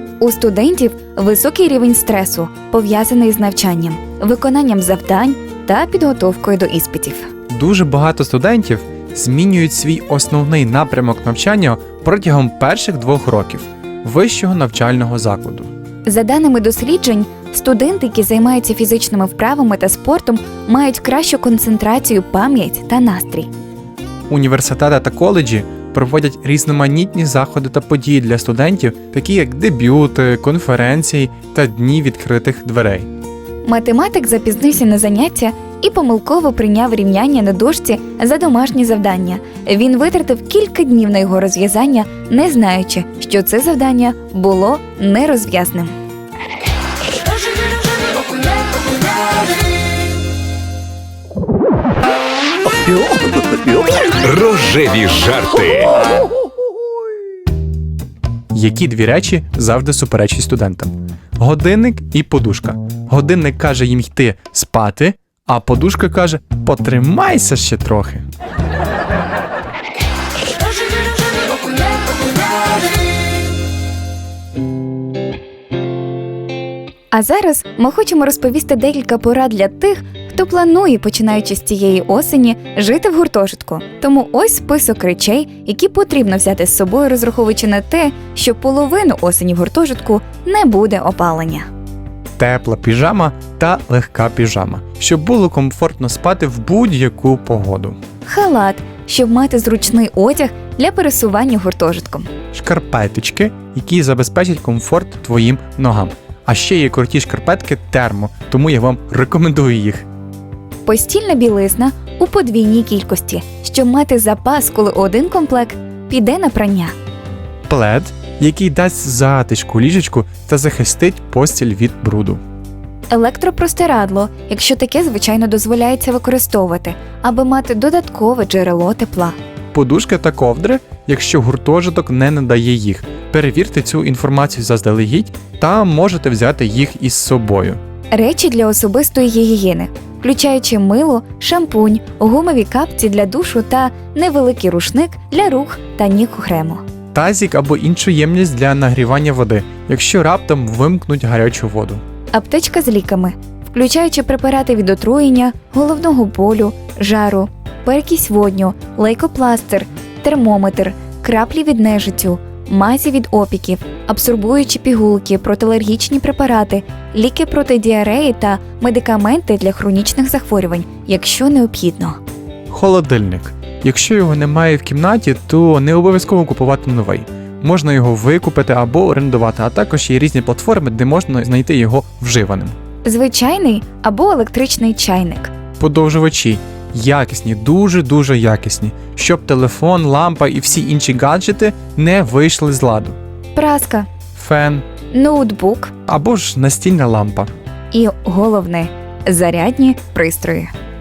У студентів високий рівень стресу, пов'язаний з навчанням, виконанням завдань та підготовкою до іспитів. Дуже багато студентів змінюють свій основний напрямок навчання протягом перших двох років вищого навчального закладу. За даними досліджень, студенти, які займаються фізичними вправами та спортом, мають кращу концентрацію, пам'ять та настрій. Університети та коледжі проводять різноманітні заходи та події для студентів, такі як дебюти, конференції та дні відкритих дверей. Математик запізнився на заняття і помилково прийняв рівняння на дошці за домашні завдання. Він витратив кілька днів на його розв'язання, не знаючи, що це завдання було нерозв'язним. Рожеві жарти. Які дві речі завжди суперечать студентам: годинник і подушка. Годинник каже їм йти спати, а подушка каже: потримайся ще трохи. А зараз ми хочемо розповісти декілька порад для тих, хто планує, починаючи з цієї осені, жити в гуртожитку. Тому ось список речей, які потрібно взяти з собою, розраховуючи на те, що половину осені в гуртожитку не буде опалення. Тепла піжама та легка піжама, щоб було комфортно спати в будь-яку погоду. Халат, щоб мати зручний одяг для пересування гуртожитком. Шкарпеточки, які забезпечать комфорт твоїм ногам. А ще є круті шкарпетки термо, тому я вам рекомендую їх. Постільна білизна у подвійній кількості, щоб мати запас, коли один комплект піде на прання. Плед, який дасть затишку ліжечку та захистить постіль від бруду. Електропростирадло, якщо таке звичайно дозволяється використовувати, аби мати додаткове джерело тепла. Подушки та ковдри, якщо гуртожиток не надає їх. Перевірте цю інформацію заздалегідь та можете взяти їх із собою. Речі для особистої гігієни, включаючи мило, шампунь, гумові капці для душу та невеликий рушник для рук та ніг окремо. Тазік або іншу ємність для нагрівання води, якщо раптом вимкнуть гарячу воду. Аптечка з ліками, включаючи препарати від отруєння, головного болю, жару, перекись водню, лейкопластир, термометр, краплі від нежиттю, мазі від опіків, абсорбуючі пігулки, протиалергічні препарати, ліки проти діареї та медикаменти для хронічних захворювань, якщо необхідно. Холодильник. Якщо його немає в кімнаті, то не обов'язково купувати новий. Можна його викупити або орендувати, а також є різні платформи, де можна знайти його вживаним. Звичайний або електричний чайник. Подовжувачі якісні, дуже дуже якісні, щоб телефон, лампа і всі інші гаджети не вийшли з ладу. Праска, Фен ноутбук або ж настільна лампа. і головне зарядні пристрої.